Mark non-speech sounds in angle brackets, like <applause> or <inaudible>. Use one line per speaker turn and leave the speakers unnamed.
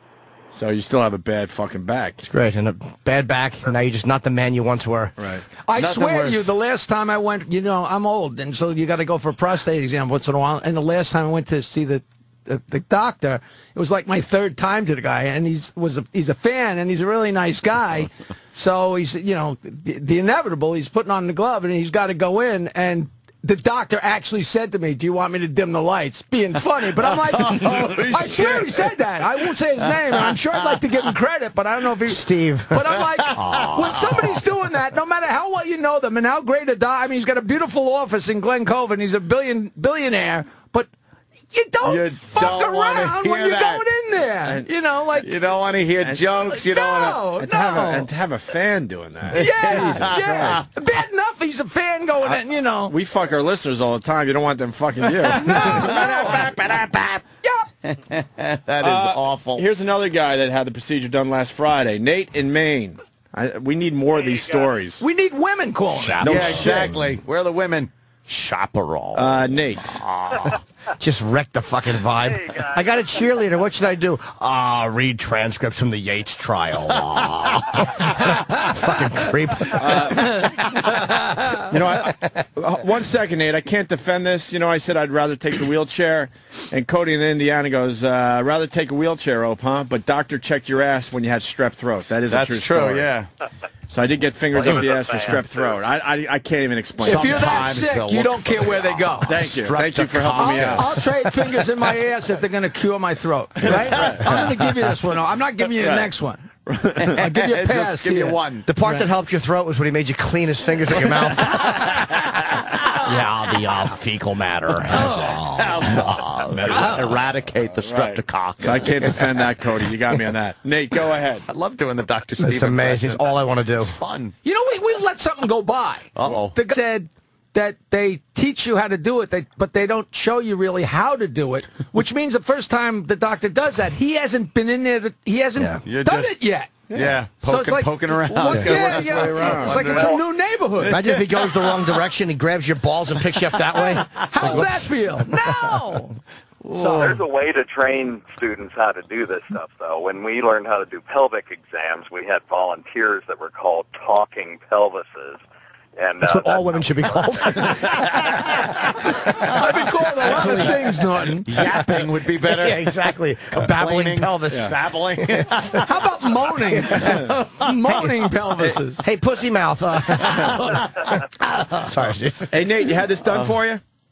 So you still have a bad fucking back.
It's great. And a bad back. And Now you're just not the man you once were.
Right.
I
Nothing
swear to you, the last time I went, you know, I'm old, and so you got to go for a prostate exam once in a while. And the last time I went to see the the, the doctor, it was like my third time to the guy, and he's was a, he's a fan, and he's a really nice guy. <laughs> so he's you know the, the inevitable. He's putting on the glove, and he's got to go in, and the doctor actually said to me, "Do you want me to dim the lights?" Being funny, but I'm like, <laughs> I swear he said that. I won't say his name, and I'm sure I'd like to give him credit, but I don't know if he
Steve.
but I'm like, <laughs> when somebody's doing that, no matter how well you know them and how great a doc, I mean, he's got a beautiful office in Glen Cove and he's a billion billionaire, but you don't
You
fuck
don't
around when you're
that.
going in there. you know, like
You don't want to hear jokes. You don't want
no,
And to, have a, and to have a fan doing that.
yeah, <laughs> yeah. Bad enough he's a fan going in, you know.
We fuck our listeners all the time. You don't want them fucking you. <laughs> <laughs>
Yep.
to. That is
Uh,
awful.
Here's another guy that had the procedure done last Friday. Nate in Maine. I, we need more of these stories.
We need women calling.
No
yeah,
shit.
exactly. Where are the women? Chaperone.
Uh, Nate.
Just wrecked the fucking vibe. I got a cheerleader. What should I do? Ah, read transcripts from the Yates trial. Ah. <laughs> fucking creep. <laughs>
You know, I, uh, one second, Nate. I can't defend this. You know, I said I'd rather take the wheelchair, and Cody in Indiana goes, uh, "I'd rather take a wheelchair, Ope, huh? But doctor checked your ass when you had strep throat. That is
That's
a true,
true.
story.
Yeah.
So I did get fingers
Well,
up the ass for strep throat. I, I I can't even explain.
If
it.
you're that sick, you don't care where they go.
Thank you. Thank you for helping me
I'll,
out.
I'll trade fingers in my ass if they're going to cure my throat. <laughs> Right? I'm going to give you this one. I'm not giving you the
Right.
next one. <laughs> I'll give you a pass
Just give you
here.
one.
The part
Right.
that helped your throat was when he made you clean his fingers with your mouth. <laughs> yeah, the uh, fecal matter. <laughs>
Eradicate the
Right.
streptococcus.
So I can't defend that, Cody. You got me on that. Nate, go ahead.
I love doing the Dr. Steve
It's amazing. It's all I want to do.
It's fun.
You know, we, we let something go by.
Uh-oh.
The guy said that they teach you how to do it, they, but they don't show you really how to do it, which means the first time the doctor does that, he hasn't been in there, to, he hasn't
Yeah.
Done
just-
it yet.
Yeah.
So
Poking,
it's like
poking around.
Well,
He's
yeah, yeah.
around.
It's like it's a new neighborhood.
Imagine if he goes the wrong <laughs> direction, he grabs your balls and picks you up that way.
How's that feel? No. So
There's a way to train students how to do this stuff, though. When we learned how to do pelvic exams, we had volunteers that were called talking pelvises. And
That's
uh,
what all women should be called. <laughs>
I've been called a lot of things, Norton.
Yapping would be better. <laughs>
yeah, exactly. A babbling
Complaining.
pelvis.
Babbling. <laughs>
How about moaning? moaning pelvises.
Hey, pussy mouth. Uh, sorry, Steve.
Hey, Nate, you had this done for you?